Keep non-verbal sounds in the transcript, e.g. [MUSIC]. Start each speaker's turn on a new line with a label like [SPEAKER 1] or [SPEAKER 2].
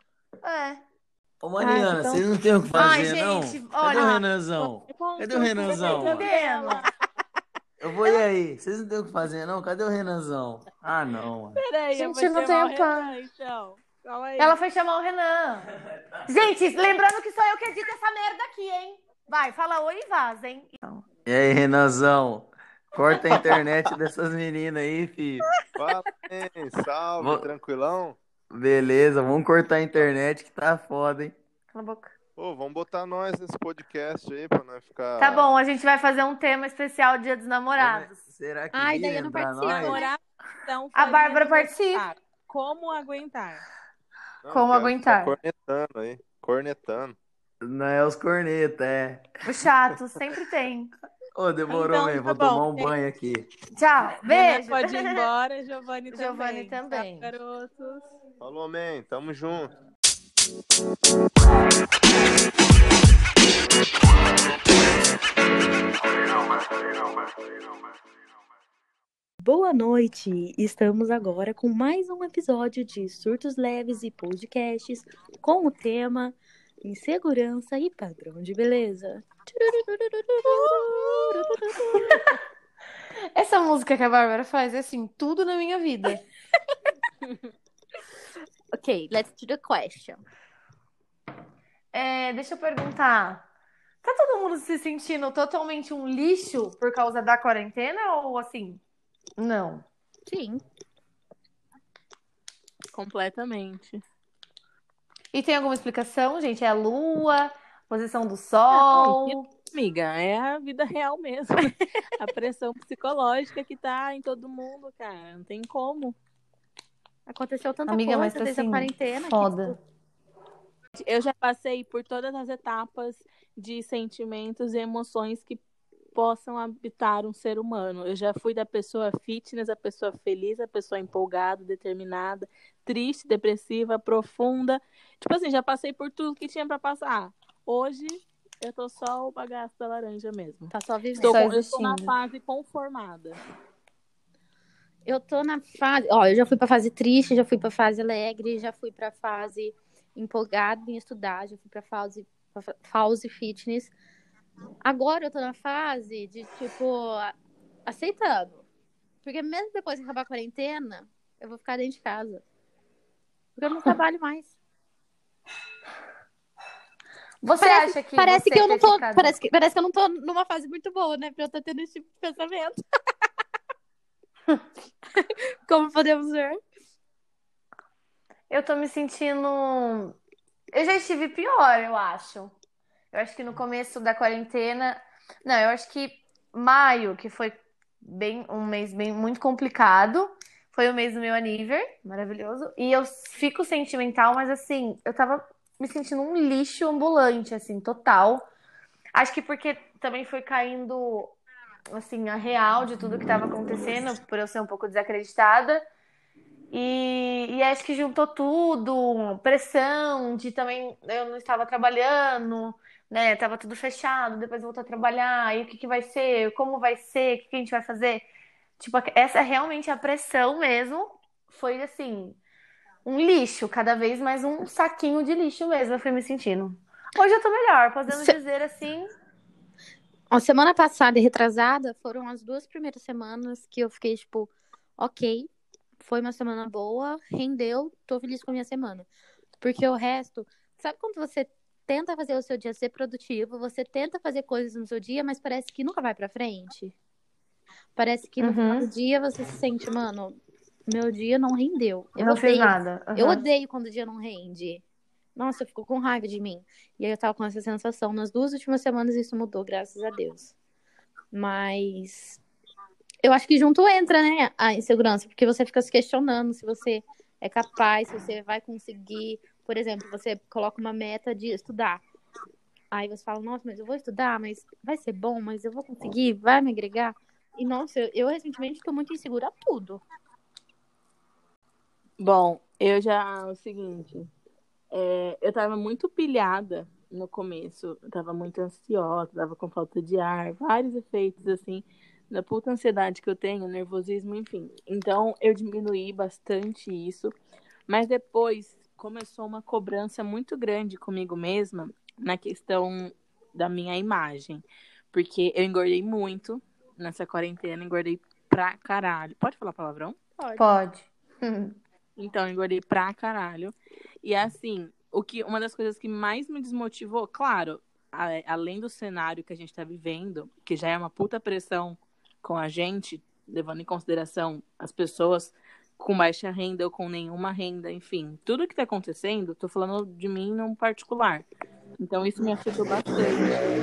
[SPEAKER 1] É.
[SPEAKER 2] Ô, Mariana,
[SPEAKER 3] então-
[SPEAKER 2] vocês não tem o que
[SPEAKER 1] Ai,
[SPEAKER 2] fazer, não?
[SPEAKER 1] gente,
[SPEAKER 2] Cadê
[SPEAKER 1] olha-
[SPEAKER 2] o Renanzão? Cadê o Renanzão? Eu vou ir aí. Vocês não tem o que fazer, não? Cadê o Renanzão? Ah, não, mano.
[SPEAKER 4] Peraí, eu
[SPEAKER 1] Gente,
[SPEAKER 4] vou
[SPEAKER 1] eu não tenho
[SPEAKER 4] o
[SPEAKER 1] pano.
[SPEAKER 4] Então.
[SPEAKER 1] Ela foi chamar o Renan. Gente, lembrando que sou eu que edito essa merda aqui, hein? Vai, fala oi e vaza, hein?
[SPEAKER 2] E aí, Renanzão? Corta a internet dessas meninas aí, filho.
[SPEAKER 5] Fala, hein? Salve,
[SPEAKER 2] Vou-
[SPEAKER 5] tranquilão?
[SPEAKER 2] Beleza, vamos cortar a internet que tá foda, hein?
[SPEAKER 1] Cala a boca.
[SPEAKER 5] Ô, vamos botar nós nesse podcast aí pra nós ficar.
[SPEAKER 1] Tá bom, a gente vai fazer um tema especial Dia dos Namorados.
[SPEAKER 2] Será que
[SPEAKER 3] Ai, daí eu não participo?
[SPEAKER 4] Namorar, então,
[SPEAKER 1] A Bárbara participa.
[SPEAKER 4] Como aguentar?
[SPEAKER 5] Não,
[SPEAKER 1] Como
[SPEAKER 5] quero
[SPEAKER 1] aguentar?
[SPEAKER 5] ficar Cornetando aí. Cornetando.
[SPEAKER 2] Não é os corneta, é.
[SPEAKER 1] Os chatos, sempre tem. [LAUGHS]
[SPEAKER 2] Ô, demorou,
[SPEAKER 4] Então,
[SPEAKER 2] mesmo.
[SPEAKER 4] tá
[SPEAKER 2] Vou
[SPEAKER 4] bom.
[SPEAKER 2] tomar um banho aqui.
[SPEAKER 1] Tchau,
[SPEAKER 4] Renan
[SPEAKER 1] beijo.
[SPEAKER 4] pode ir embora, [LAUGHS] Giovanni também.
[SPEAKER 1] Giovanni também.
[SPEAKER 4] Tá, garotos?
[SPEAKER 5] Falou, man. Tamo junto.
[SPEAKER 3] Boa noite! Estamos agora com mais um episódio de Surtos Leves e Podcasts com o tema Insegurança e Padrão de Beleza. [LAUGHS]
[SPEAKER 1] Essa música que a Bárbara faz é assim, tudo na minha vida. [LAUGHS]
[SPEAKER 3] Ok, let's do the question.
[SPEAKER 1] É, deixa eu perguntar. Tá todo mundo se sentindo totalmente um lixo por causa da quarentena ou assim? Não.
[SPEAKER 3] Sim.
[SPEAKER 4] Completamente.
[SPEAKER 1] E tem alguma explicação, gente? É a lua, posição do sol.
[SPEAKER 4] Amiga, é a vida real mesmo. [LAUGHS] a pressão psicológica que tá em todo mundo, cara. Não tem como.
[SPEAKER 3] Aconteceu tanta
[SPEAKER 1] Amiga, mas
[SPEAKER 3] coisa
[SPEAKER 1] tá
[SPEAKER 3] desde
[SPEAKER 1] assim,
[SPEAKER 3] a quarentena. que,
[SPEAKER 1] foda.
[SPEAKER 3] tipo,
[SPEAKER 4] Eu já passei por todas as etapas de sentimentos e emoções que possam habitar um ser humano. Eu já fui da pessoa fitness, a pessoa feliz, a pessoa empolgada, determinada, triste, depressiva, profunda. Tipo assim, já passei por tudo que tinha pra passar. Hoje eu tô só o bagaço da laranja mesmo.
[SPEAKER 3] tá só vivendo.
[SPEAKER 4] Estou,
[SPEAKER 1] Só
[SPEAKER 4] eu estou na fase conformada.
[SPEAKER 3] Eu tô na fase. Ó, eu já fui pra fase triste, já fui pra fase alegre, já fui pra fase empolgada em estudar, já fui pra fase, pra fa- fase fitness. Agora eu tô na fase de, tipo, aceitando. Porque mesmo depois que acabar a quarentena, eu vou ficar dentro de casa. Porque eu não [LAUGHS] trabalho mais.
[SPEAKER 1] Você
[SPEAKER 3] Parece,
[SPEAKER 1] acha que
[SPEAKER 3] parece que eu não tô. Parece que, parece que eu não tô numa fase muito boa, né? Pra eu estar tendo esse tipo de pensamento. [LAUGHS] Como podemos ver.
[SPEAKER 1] Eu tô me sentindo. Eu já estive pior, eu acho. Eu acho que no começo da quarentena. Não, eu acho que maio, que foi bem um mês bem muito complicado. Foi o mês do meu aniversário, maravilhoso. E eu fico sentimental, mas assim, eu tava me sentindo um lixo ambulante, assim, total. Acho que porque também foi caindo, assim, a real de tudo que tava acontecendo, por eu ser um pouco desacreditada. E, e acho que juntou tudo, pressão de também eu não estava trabalhando, né? Tava tudo fechado, depois voltou a trabalhar, e o que que vai ser? Como vai ser? O que que a gente vai fazer? Tipo, essa realmente a pressão mesmo. Foi assim, um lixo, cada vez mais um saquinho de lixo mesmo, eu fui me sentindo. Hoje eu tô melhor, podemos
[SPEAKER 3] Se-
[SPEAKER 1] dizer assim.
[SPEAKER 3] Ó, semana passada e retrasada foram as duas primeiras semanas que eu fiquei, tipo, ok, foi uma semana boa, rendeu, tô feliz com a minha semana. Porque o resto, sabe quando você tenta fazer o seu dia ser produtivo, você tenta fazer coisas no seu dia, mas parece que nunca vai pra frente? Parece que no
[SPEAKER 1] Uhum.
[SPEAKER 3] final do dia você se sente, mano, meu dia não rendeu. Eu
[SPEAKER 1] não
[SPEAKER 3] odeio
[SPEAKER 1] nada.
[SPEAKER 3] eu
[SPEAKER 1] Uhum.
[SPEAKER 3] odeio quando o dia não rende. Nossa, eu fico com raiva de mim. E aí eu tava com essa sensação nas duas últimas semanas isso mudou, graças a Deus. Mas eu acho que junto entra, né, a insegurança, porque você fica se questionando se você é capaz, se você vai conseguir. Por exemplo, você coloca uma meta de estudar. Aí você fala, nossa, mas eu vou estudar, mas vai ser bom, mas eu vou conseguir, vai me agregar. E nossa, eu, eu recentemente tô muito insegura a tudo.
[SPEAKER 4] Bom, eu já. O seguinte. é, eu tava muito pilhada no começo. Eu tava muito ansiosa, tava com falta de ar, vários efeitos assim da puta ansiedade que eu tenho, nervosismo, enfim. Então, eu diminuí bastante isso. Mas depois começou uma cobrança muito grande comigo mesma na questão da minha imagem. Porque eu engordei muito nessa quarentena, engordei pra caralho. Pode falar palavrão?
[SPEAKER 3] Pode.
[SPEAKER 1] Pode. [LAUGHS]
[SPEAKER 4] Então, engordei pra caralho. E assim, o que, uma das coisas que mais me desmotivou, claro, a- além do cenário que a gente tá vivendo, que já é uma puta pressão com a gente, levando em consideração as pessoas com baixa renda ou com nenhuma renda, enfim, tudo que tá acontecendo, tô falando de mim no particular. Então, isso me afetou bastante.